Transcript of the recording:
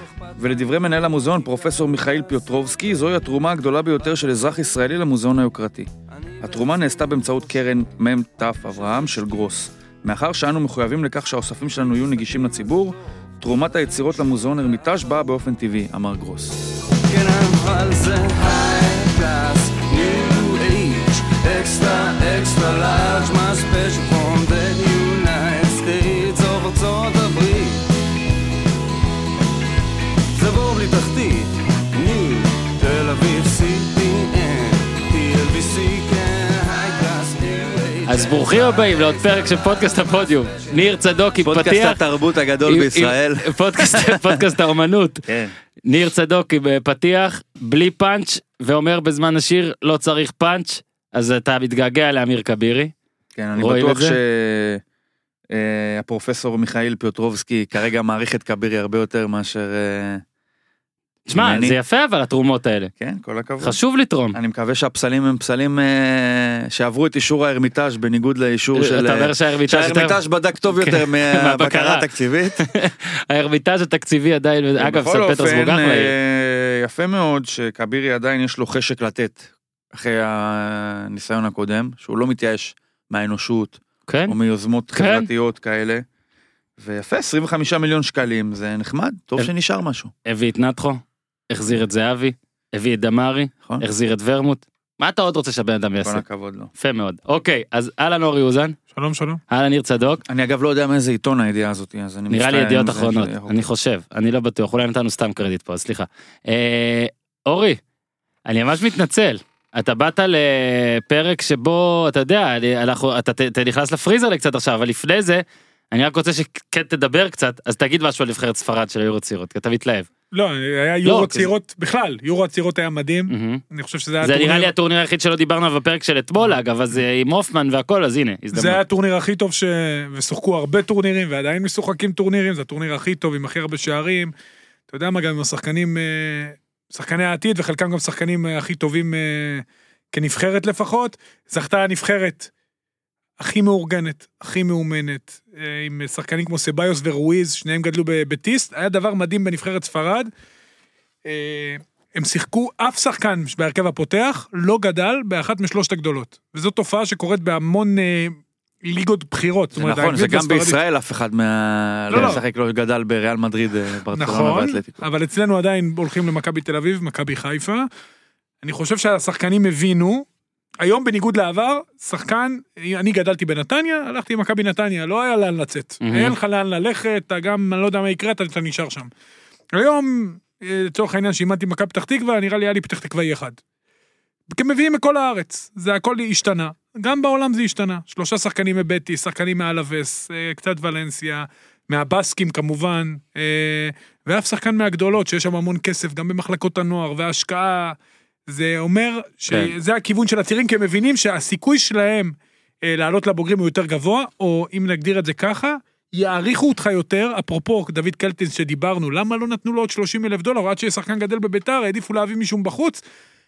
ולדברי מנהל המוזיאון, פרופסור מיכאל פיוטרובסקי, זוהי התרומה הגדולה ביותר של אזרח ישראלי למוזיאון היוקרתי. התרומה נעשתה באמצעות קרן מ"ת אברהם של גרוס. מאחר שאנו מחויבים לכך שהאוספים שלנו יהיו נגישים לציבור, תרומת היצירות למוזיאון הרמיטאז' באה באופן טבעי, אמר גרוס. כן, אבל זה high class, new age, extra, extra large, my special from the United States of ארצות הברית. זה בור בלי תחתית, ניו, תל אביב, CPN, TLBC, כן, high class, new age. אז אה, ברוכים הבאים לעוד פרק של פודקאסט הפודיום. ניר צדוקי, פתיח. פודקאסט התרבות הגדול עם- בישראל. עם- פודקאסט- פודקאסט האומנות. כן. ניר צדוקי בפתיח, בלי פאנץ', ואומר בזמן השיר לא צריך פאנץ', אז אתה מתגעגע לאמיר כבירי. כן, אני רואים בטוח את ש... אה, הפרופסור מיכאל פיוטרובסקי כרגע מעריך את כבירי הרבה יותר מאשר... אה, תשמע, ממני. זה יפה אבל התרומות האלה. כן, כל הכבוד. חשוב לתרום. אני מקווה שהפסלים הם פסלים אה, שעברו את אישור ההרמיטאז' בניגוד לאישור של... אתה אה, אומר שההרמיטאז' יותר- שההרמיטאז' בדק טוב כן, יותר מהבקרה. מהבקרה התקציבית. ההרמיטאז' התקציבי עדיין, אה, אגב, בכל סן אופן, פטרסבורג אחלה עיר. אה, יפה מאוד שכבירי עדיין יש לו חשק לתת אחרי הניסיון הקודם, שהוא לא מתייאש מהאנושות כן? או מיוזמות כן. חברתיות כאלה. ויפה, 25 מיליון שקלים, זה נחמד, טוב אה, שנשאר משהו, הביא את נתחו, החזיר את זהבי, הביא את דמארי, נכון? החזיר את ורמוט. מה אתה עוד רוצה שהבן אדם כל יעשה? הכבוד לו. יפה מאוד. אוקיי, אז אהלן אורי אוזן, שלום שלום. אהלן ניר צדוק, אני אגב לא יודע מאיזה עיתון הידיעה הזאת, אז אני נראה לי מצטער אם ידיעות זה- אחרונות, אוקיי. אני חושב, אני לא בטוח, אולי נתנו סתם קרדיט פה, אז סליחה. אה, אורי, אני ממש מתנצל. אתה באת לפרק שבו, אתה יודע, אני- אנחנו, אתה ת- אתה נכנס לפריזר לקצת עכשיו, אבל לפני זה, אני רק רוצה שכן תדבר קצת, אז תגיד משהו על נבחרת ספרד של היורו צעירות, כי אתה מתלהב. לא, היה יורו לא, כי זה- צעירות, בכלל, יורו הצעירות היה מדהים. מהמם. אני חושב שזה היה זה נראה לי הטורניר- הטורניר היחיד שלא דיברנו עליו בפרק של אתמול אגב אז אה, עם הופמן והכל אז הנה זה היה הזדמנות. הטורניר הכי טוב ש... ושוחקו הרבה טורנירים ועדיין משוחקים טורנירים, זה הטורניר הכי טוב עם הכי הרבה שערים. אתה יודע מה, גם עם השחקנים, אה, שחקני העתיד וחלקם גם שחקנים אה, הכי טובים אה, כנבחרת לפחות. זכתה הנבחרת הכי מאורגנת, הכי מאומנת, אה, עם שחקנים כמו סביוס ורואיז, שניהם גדלו בבטיסט, היה דבר מדהים בנבחרת ספרד. אה, הם שיחקו, אף שחקן בהרכב הפותח לא גדל באחת משלושת הגדולות. וזו תופעה שקורית בהמון אה, ליגות בחירות. זה נכון, זה גם בישראל אף אחד מה... לא, לא לא. משחק לא גדל בריאל מדריד, אה, ברצלונה נכון, ואתלטיקו. אבל אצלנו עדיין הולכים למכבי תל אביב, מכבי חיפה. אני חושב שהשחקנים הבינו, היום בניגוד לעבר, שחקן, אני גדלתי בנתניה, הלכתי עם מכבי נתניה, לא היה לאן לצאת. מהמם. אין לך לאן ללכת, אתה גם, אני לא יודע מה יקרה, אתה אתה נשאר שם. היום, אה, לצורך העניין, שאימנתי במכבי פתח תקווה, נראה לי היה לי פתח תקוואי אחד. כי הם מביאים מכל הארץ, זה הכל השתנה. גם בעולם זה השתנה. שלושה שחקנים מבטי, שחקנים מאלווס, אה, קצת ולנסיה, מהבסקים כמובן, אה, ואף שחקן מהגדולות, שיש שם המון כסף, גם במחלקות הנוער, והשקעה. זה אומר שזה הכיוון של הצעירים, כי הם מבינים שהסיכוי שלהם אה, לעלות לבוגרים הוא יותר גבוה, או אם נגדיר את זה ככה, יעריכו אותך יותר, אפרופו דוד קלטינס שדיברנו, למה לא נתנו לו עוד 30 אלף דולר, עד ששחקן גדל בביתר, העדיפו להביא מישהו מבחוץ.